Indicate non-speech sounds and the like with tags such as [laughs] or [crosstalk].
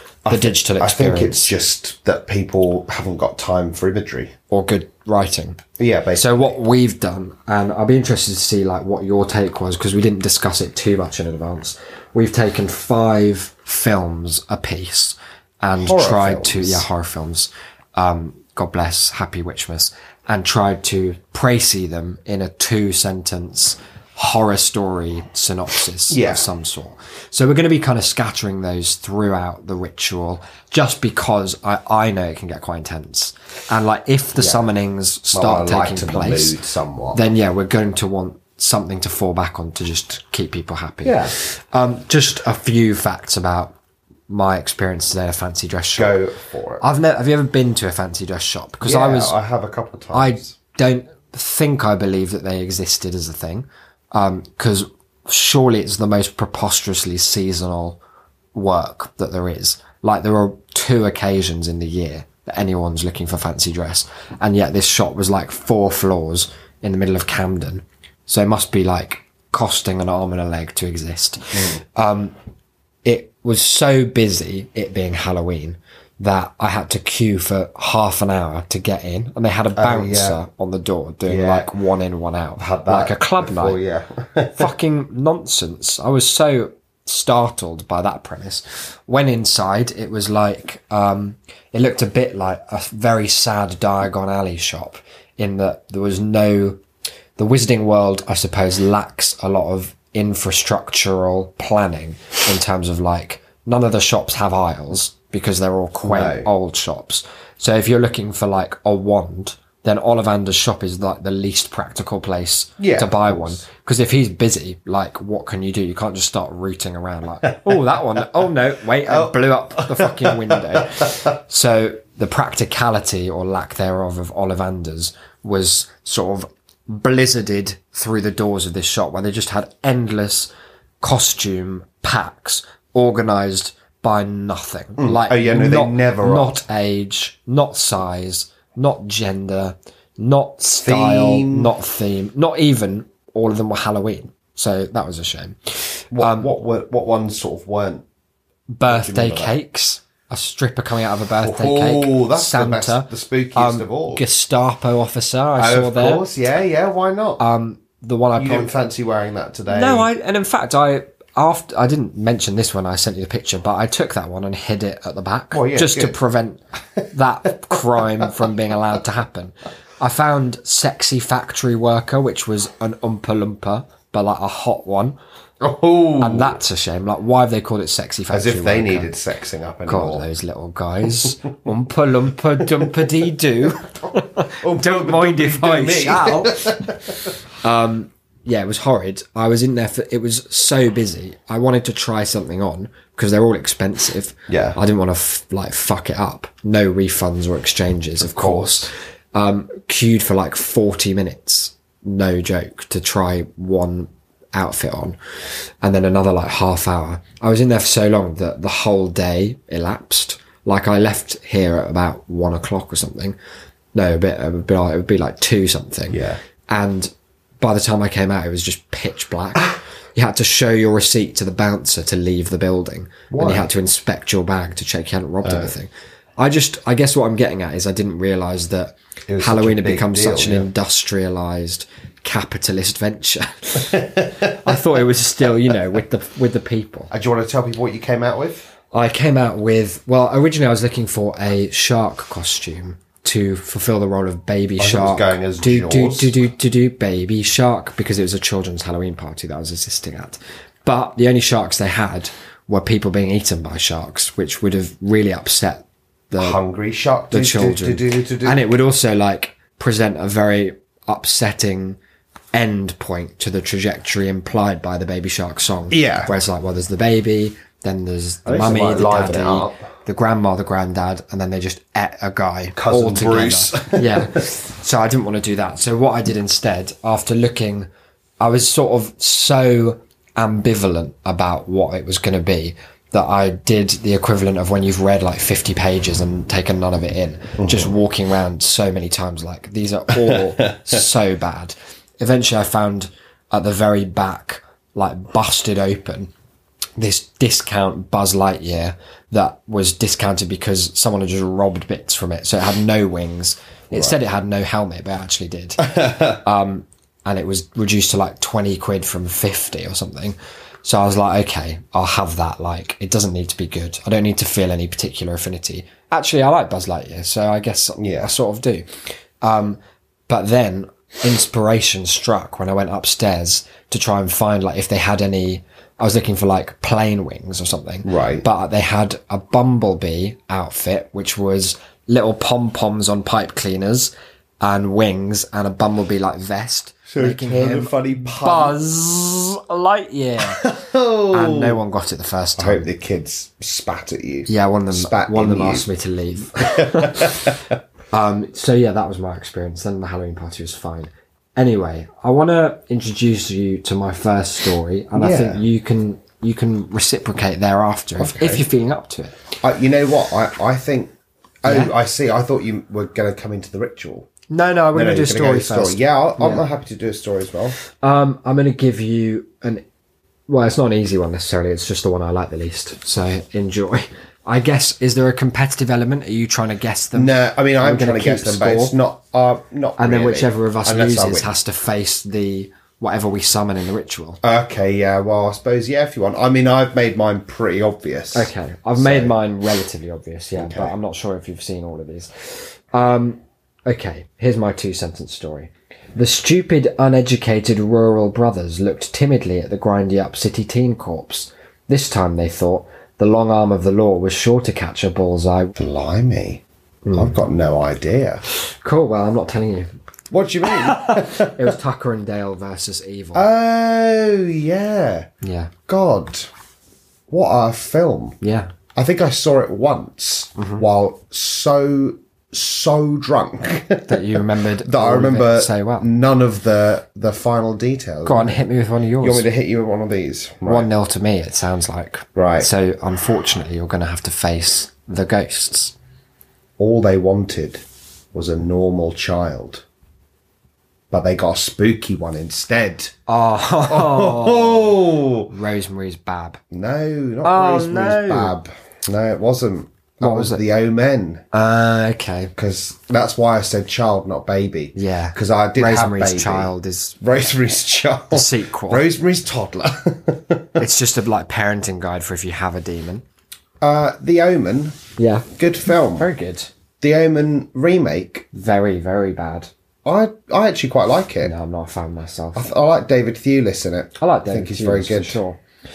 the digital i experience think it's just that people haven't got time for imagery or good writing. yeah basically So what we've done, and I'll be interested to see like what your take was because we didn't discuss it too much in advance. We've taken five films a piece and Horror tried to films. yeah horror films. Um, God bless, Happy Witchmas, and tried to précis them in a two sentence horror story synopsis Yeah. of some sort. So we're going to be kind of scattering those throughout the ritual, just because I I know it can get quite intense, and like if the summonings start taking Well, I lighten the mood place, somewhat then yeah, we're going to want something to fall back on to just keep people happy. Yeah. Um, just a few facts about my experience today at a fancy dress shop. go for it I've never. Have you ever been to a fancy dress shop? Because I Yeah, was. i have a couple of I times don't think I believe that they existed as a thing, because surely it's the most preposterously seasonal work that there is. Like there are two occasions in the year that anyone's looking for fancy dress, and yet this shop was like four floors in the middle of Camden, so it must be like costing an arm and a leg to exist Mm. it was so busy, it being Halloween, that I had to queue for half an hour to get in, and they had a bouncer on the door doing Oh, Yeah. like one in, one out, Had that like a club night. before, yeah [laughs] Fucking nonsense! I was so startled by that premise. When inside, it was like um, it looked a bit like a very sad Diagon Alley shop, in that there was no the Wizarding World, I suppose, lacks a lot of infrastructural planning in terms of like none of the shops have aisles because they're all quaint No. old shops. So if you're looking for like a wand, then Ollivander's shop is like the least practical place Yeah, to of buy one. Because if he's busy, like what can you do? You can't just start rooting around like, oh that one, oh no, wait, I blew up the [laughs] fucking window. so the practicality or lack thereof of Ollivander's was sort of blizzarded through the doors of this shop where they just had endless costume packs organized by nothing. Like Oh, yeah, no, they not, never are. not age, not size, not gender, not style, Theme. not theme, not even all of them were Halloween. So that was a shame. Um, What, what were what ones sort of weren't? Birthday cakes. A stripper coming out of a birthday cake. Oh, that's Santa, the Um, best- the spookiest of all. Gestapo officer. I saw of there. Um, course, yeah, yeah. Why not? The one I you put- didn't fancy wearing that today? No, [laughs] I and in fact I after I didn't mention this when I sent you the picture, but I took that one and hid it at the back Well, Oh, yeah, just to good. prevent [laughs] that crime from being allowed to happen. I found sexy factory worker, which was an umpa lumpa, but like a hot one. Oh, And that's a shame. Like, why have they called it sexy factory? as if they worker? needed sexing up God, anymore. those little [laughs] guys. Umpa lumpa dumpa dee doo. Oh, Don't mind if I me. shall. um, yeah, it was horrid. I was in there for it was so busy. I wanted to try something on because they're all expensive. Yeah. I didn't want to f- like fuck it up. No refunds or exchanges, of, course. Um, queued for like forty minutes, no joke, to try one outfit on, and then another like half hour. I was in there for so long that the whole day elapsed. Like I left here at about one o'clock or something. No, a bit. It would be like, it would be like two something. Yeah. And by the time I came out, it was just pitch black. you had to show your receipt to the bouncer to leave the building, and you had to inspect your bag to check you hadn't Oh. robbed anything. I just, I guess what I'm getting at is I didn't realise that was such Halloween a had big become deal, such an yeah. industrialised capitalist [laughs] venture. I thought it was still, you know, with the with the people. Uh, Do you want to tell people what you came out with? I came out with well, originally I was looking for a shark costume to fulfill the role of baby it was shark. going as do, do Jaws. do do do do baby shark because it was a children's Halloween party that I was assisting at. But the only sharks they had were people being eaten by sharks, which would have really upset the Hungry shark. the children. And it would also like present a very upsetting end point to the trajectory implied by the Baby Shark song. Yeah. Where it's like, well, there's the baby, then there's the least it mummy, might the liven it daddy, up. the grandma, the granddad, and then they just ate a guy Cousin all together. Bruce. [laughs] yeah. So I didn't want to do that. So what I did instead, after looking, I was sort of so ambivalent about what it was going to be that I did the equivalent of when you've read like 50 pages and taken none of it in, Mm-hmm. just walking around so many times. Like these are [laughs] all so bad. Eventually I found at the very back, like busted open this discount Buzz Lightyear that was discounted because someone had just robbed bits from it. So it had no wings. It said it had no helmet, but it actually did. um, and it was reduced to like 20 quid from 50 or something. So I was like, okay, I'll have that. Like, it doesn't need to be good. I don't need to feel any particular affinity. Actually, I like Buzz Lightyear, so I guess Yeah. I sort of do. But then inspiration struck when I went upstairs to try and find like if they had any. I was looking for like plane wings or something. Right. But they had a bumblebee outfit, which was little pom poms on pipe cleaners and wings and a bumblebee like vest. making him funny pun. Buzz Lightyear. and no one got it the first I time. hope the kids spat at you. Yeah, one of them. Spat one of in them you. asked me to [laughs] leave. um, so yeah, that was my experience. Then the Halloween party was fine. Anyway, I want to introduce you to my first story, and I think Yeah. you can you can reciprocate thereafter if, if you're feeling up to it. I, you know what? I, I think. Oh, I see. I thought you were going to come into the ritual. No, no, I'm going to do a you're gonna story go first. Yeah, I'll, I'm happy to do a story as well. Um, I'm going to give you an. Well, it's not an easy one necessarily. It's just the one I like the least. So enjoy. [laughs] I guess is there a competitive element? Are you trying to guess them? No, I mean I'm, gonna trying to guess keep them, but it's score. not. Uh, not. and then really, whichever of us unless I loses win. has to face the whatever we summon in the ritual. Okay. Yeah. Well, I suppose. Yeah. If you want. I mean, I've made mine pretty obvious. Okay, I've made mine relatively obvious, yeah, but I'm not sure if you've seen all of these. Um, okay, here's my two sentence story. The stupid, uneducated rural brothers looked timidly at the grindy up city teen corpse. This time they thought the long arm of the law was sure to catch a bullseye. Blimey. Hmm. I've got no idea. Cool, well, I'm not telling you. What do you [laughs] mean? It was Tucker and Dale versus Evil. Uh, oh yeah. yeah, God. What a film. yeah. I think I saw it once Mm-hmm. while so so drunk [laughs] that That you remembered. all I of it remember so well. none of the the final details. Go on, hit me with one of yours. You want me to hit you with one of these? Right. One nil to me, it sounds like. Right. So unfortunately, you're going to have to face the ghosts. All they wanted was a normal child, but they got a spooky one instead. Oh, Rosemary's Bab. no, not Oh, Rosemary's no. Bab. No, it wasn't. That What was, was it? the Omen. Uh, okay. Because that's why I said child, not baby. Yeah. Because I did Rosemary's have baby. Child [laughs] is. Rosemary's Child. The sequel. Rosemary's Toddler. [laughs] It's just a like parenting guide for if you have a demon. uh, the Omen. Yeah. Good film. Very good. The Omen remake. Very very bad. I I actually quite like it. No, I'm not a fan myself. I like David Thewlis in it. I like David I think he's Hughes, very good. For sure.